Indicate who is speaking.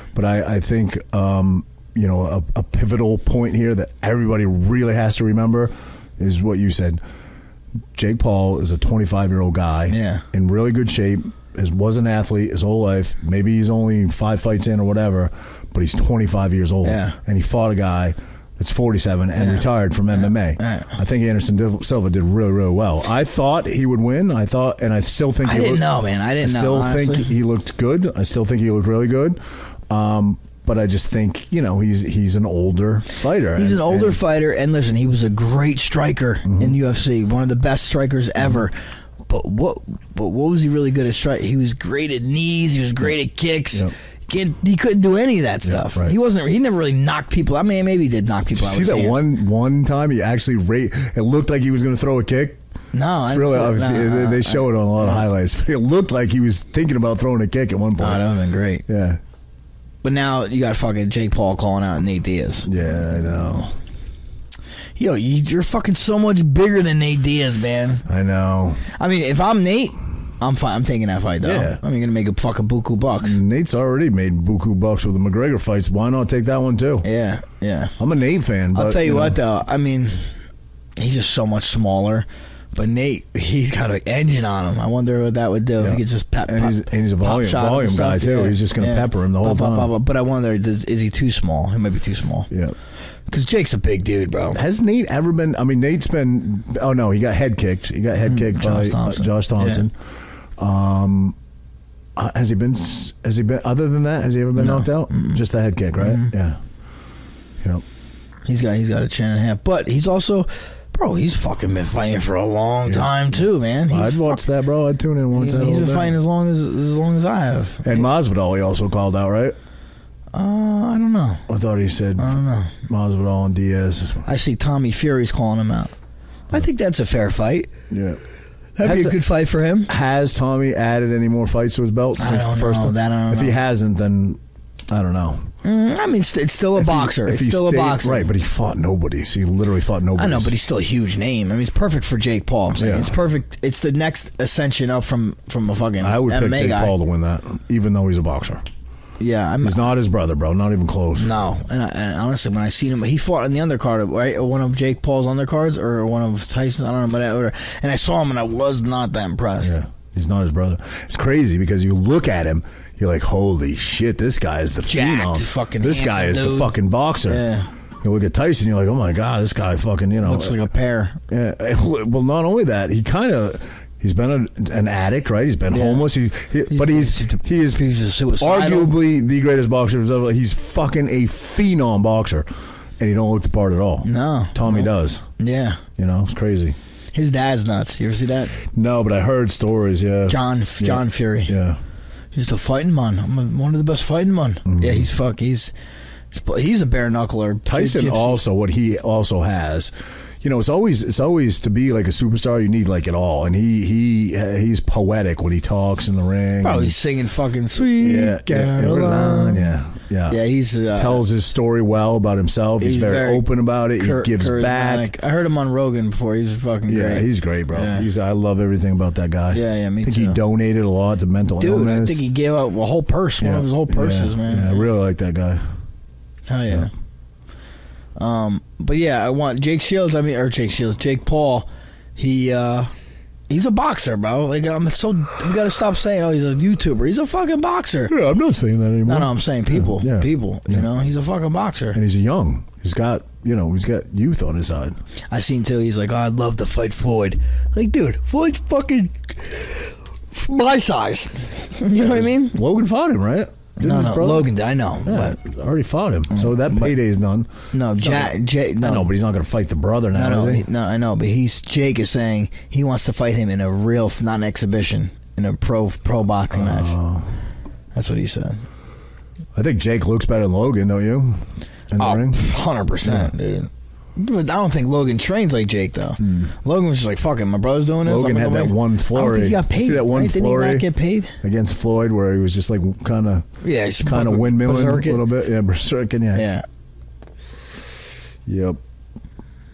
Speaker 1: but I, I think, um, you know, a, a pivotal point here that everybody really has to remember is what you said. Jake Paul is a 25 year old guy
Speaker 2: Yeah.
Speaker 1: in really good shape, is, was an athlete his whole life. Maybe he's only five fights in or whatever, but he's 25 years old.
Speaker 2: Yeah.
Speaker 1: And he fought a guy. that's 47 and
Speaker 2: Yeah.
Speaker 1: retired from MMA.
Speaker 2: Yeah.
Speaker 1: I think Anderson Dil- Silva did really, really well. I thought he would win. I thought, and I still think
Speaker 2: I
Speaker 1: he
Speaker 2: didn't
Speaker 1: would-
Speaker 2: know, man. I didn't know,
Speaker 1: still
Speaker 2: honestly.
Speaker 1: think he looked good. I still think he looked really good. Um, but I just think you know he's he's an older fighter.
Speaker 2: He's
Speaker 1: and-
Speaker 2: an older
Speaker 1: and Mm-hmm.
Speaker 2: fighter, and listen, he was a great striker in the UFC, one of the best strikers ever. But what? But what was he really good at? Strike? He was great at knees. He was great at kicks.
Speaker 1: Yep.
Speaker 2: Can't, he couldn't do any of that stuff.
Speaker 1: right.
Speaker 2: He wasn't. He never really knocked people. I mean, maybe he did knock people.
Speaker 1: Did
Speaker 2: out
Speaker 1: you see
Speaker 2: with his
Speaker 1: that
Speaker 2: hands.
Speaker 1: one one time he actually rate. It looked like he was going to throw a kick.
Speaker 2: No, I
Speaker 1: It's
Speaker 2: didn't
Speaker 1: really,
Speaker 2: see it.
Speaker 1: obvious-
Speaker 2: No,
Speaker 1: they-
Speaker 2: no,
Speaker 1: they
Speaker 2: no.
Speaker 1: show it on a lot of highlights, but it looked like he was thinking about throwing a kick at one
Speaker 2: Oh,
Speaker 1: point.
Speaker 2: that would have been great.
Speaker 1: yeah,
Speaker 2: But now you got fucking Jake Paul calling out Nate Diaz.
Speaker 1: yeah, I know,
Speaker 2: Yo, you, you're fucking so much bigger than Nate Diaz, man.
Speaker 1: I know.
Speaker 2: I mean, if I'm Nate, I'm fine. I'm taking that fight though.
Speaker 1: Yeah.
Speaker 2: I'm gonna make a fucking buku bucks.
Speaker 1: Nate's already made buku bucks with the McGregor fights. Why not take that one too?
Speaker 2: Yeah, yeah.
Speaker 1: I'm a Nate fan. But,
Speaker 2: I'll tell you,
Speaker 1: know,
Speaker 2: what, though. I mean, he's just so much smaller. But Nate, he's got an engine on him. I wonder what that would do if
Speaker 1: Yeah.
Speaker 2: he could just pep,
Speaker 1: And he's- and he's a volume- volume guy, too. He's just gonna pepper him the whole time.
Speaker 2: But I wonder, does, is he too small? He might be too small.
Speaker 1: Yeah.
Speaker 2: Because Jake's a big dude, bro.
Speaker 1: Has Nate ever been? I mean, Nate's been. Oh no, he got head kicked. He got head kicked by
Speaker 2: Hmm, Josh
Speaker 1: uh,
Speaker 2: Thompson.
Speaker 1: Josh Thompson. Um, uh, has he been? s- Has he been? Other than that, has he ever been knocked out? Just the head kick, right? Yeah. You know,
Speaker 2: He's got he's got a chin and a half, but he's also, bro. He's fucking been fighting for a long time too, man. He's
Speaker 1: I'd watch that, bro. I'd tune in
Speaker 2: fuck-
Speaker 1: once.
Speaker 2: he- he's been fighting as long as as long as I have.
Speaker 1: And Masvidal, he also called out, right?
Speaker 2: Uh, I don't know.
Speaker 1: I thought he said
Speaker 2: I don't know.
Speaker 1: Masvidal and Diaz.
Speaker 2: I see Tommy Fury's calling him out. I think that's a fair fight.
Speaker 1: Yeah.
Speaker 2: That'd
Speaker 1: Has-
Speaker 2: be a good fight for him.
Speaker 1: Has Tommy added any more fights to his belt
Speaker 2: I
Speaker 1: since
Speaker 2: don't
Speaker 1: the first
Speaker 2: know.
Speaker 1: one?
Speaker 2: That I don't
Speaker 1: if he
Speaker 2: know.
Speaker 1: hasn't, then I don't know.
Speaker 2: Mm, I mean, it's, it's still a
Speaker 1: If he-
Speaker 2: boxer.
Speaker 1: if
Speaker 2: it's
Speaker 1: he
Speaker 2: still
Speaker 1: stayed-
Speaker 2: a boxer.
Speaker 1: Right, but he fought nobody. So he literally fought nobody.
Speaker 2: I know, but he's still a huge name. I mean, it's perfect for Jake Paul. I'm saying.
Speaker 1: Yeah.
Speaker 2: It's perfect. It's the next ascension up from from a fucking
Speaker 1: I would
Speaker 2: MMA
Speaker 1: pick Jake
Speaker 2: guy.
Speaker 1: Paul to win that, even though he's a boxer.
Speaker 2: Yeah, I'm,
Speaker 1: He's not his brother, bro. Not even close.
Speaker 2: No, and, I, and honestly, when I seen him, he fought in the undercard, of- right? One of Jake Paul's undercards, or one of Tyson. I don't know, but I order. And I saw him, and I was not that impressed.
Speaker 1: Yeah, he's not his brother. It's crazy because you look at him, you're like, holy shit, this guy is the
Speaker 2: Jacked,
Speaker 1: phenom.
Speaker 2: fucking
Speaker 1: this guy is
Speaker 2: handsome
Speaker 1: the
Speaker 2: dude.
Speaker 1: fucking boxer.
Speaker 2: Yeah.
Speaker 1: You look at Tyson, you're like, oh my god, this guy fucking, you know,
Speaker 2: Looks like a pair.
Speaker 1: Yeah. Well, not only that, he kind of he's been a, an addict, right? He's been
Speaker 2: Yeah.
Speaker 1: homeless. He, he- but he's he is
Speaker 2: he's a suicidal.
Speaker 1: arguably the greatest boxer who's ever. He's fucking a phenom boxer, and he don't look the part at all.
Speaker 2: No.
Speaker 1: Tommy does.
Speaker 2: Yeah,
Speaker 1: You know, it's crazy.
Speaker 2: his dad's nuts. You ever see that?
Speaker 1: No, but I heard stories. Yeah,
Speaker 2: John John Fury.
Speaker 1: Yeah,
Speaker 2: He's the fighting man. I'm a, one of the best fighting man.
Speaker 1: Mm-hmm.
Speaker 2: Yeah, he's fuck. He's he's a bare knuckler.
Speaker 1: Tyson
Speaker 2: Gypsy.
Speaker 1: also what he also has. You know, it's always it's always to be like a superstar. You need like it all, and he he he's poetic when he talks in the ring.
Speaker 2: Bro,
Speaker 1: and-
Speaker 2: he's singing fucking sweet
Speaker 1: yeah, yeah,
Speaker 2: Caroline.
Speaker 1: yeah, yeah.
Speaker 2: Yeah, he's uh,
Speaker 1: tells his story well about himself. He's, very, open about it.
Speaker 2: char-
Speaker 1: he gives back.
Speaker 2: charismatic. I heard him on Rogan before. He was fucking
Speaker 1: Yeah,
Speaker 2: great.
Speaker 1: he's great, bro.
Speaker 2: Yeah.
Speaker 1: He's I love everything about that guy.
Speaker 2: Yeah, yeah, me
Speaker 1: I think he
Speaker 2: too.
Speaker 1: donated a lot to mental
Speaker 2: Dude,
Speaker 1: illness.
Speaker 2: I think he gave out a whole purse, one
Speaker 1: Yeah,
Speaker 2: of his whole purses,
Speaker 1: yeah,
Speaker 2: man.
Speaker 1: Yeah, I really like that guy.
Speaker 2: Hell yeah. Um, but yeah, I want Jake Shields. I mean, or Jake Shields, Jake Paul. He uh, he's a boxer, bro. Like I'm so we gotta stop saying, oh, he's a YouTuber. He's a fucking boxer.
Speaker 1: Yeah, I'm not saying that anymore.
Speaker 2: No, no, I'm saying people,
Speaker 1: Mm-hmm. Yeah, yeah,
Speaker 2: people.
Speaker 1: yeah.
Speaker 2: You know, he's a fucking boxer.
Speaker 1: And he's young. He's got you know he's got youth on his side.
Speaker 2: I seen too. He's like, oh, I'd love to fight Floyd. Like, dude, Floyd's fucking. my size. You know what I mean?
Speaker 1: Logan fought him, right? Didn't
Speaker 2: No,
Speaker 1: his
Speaker 2: no,
Speaker 1: brother?
Speaker 2: Logan. I know,
Speaker 1: Yeah,
Speaker 2: but
Speaker 1: already fought him. So that payday's done.
Speaker 2: no, Jack. Jay, no,
Speaker 1: I know, but he's not going to fight the brother now,
Speaker 2: No, no,
Speaker 1: is he?
Speaker 2: he- no, I know, but he's Jake is saying he wants to fight him in a real, not an exhibition, in a pro pro boxing
Speaker 1: Oh.
Speaker 2: match. That's what he said.
Speaker 1: I think Jake looks better than Logan, don't you? In the
Speaker 2: Oh,
Speaker 1: ring?
Speaker 2: 100 percent, dude. But I don't think Logan trains like Jake though. Logan was just like, "Fuck it, my brother's doing this."
Speaker 1: Hmm. Logan
Speaker 2: I'm
Speaker 1: had
Speaker 2: gonna
Speaker 1: that
Speaker 2: make-"
Speaker 1: one
Speaker 2: I don't
Speaker 1: flurry.
Speaker 2: think he got
Speaker 1: You
Speaker 2: paid.
Speaker 1: see that one
Speaker 2: right? Did he
Speaker 1: flurry?
Speaker 2: not get paid?
Speaker 1: against Floyd where he was just like kind of
Speaker 2: Yeah, he's
Speaker 1: kind of
Speaker 2: fucking
Speaker 1: windmilling
Speaker 2: berserking.
Speaker 1: a little bit. Yeah, berserking. Yeah.
Speaker 2: Yeah.
Speaker 1: Yep.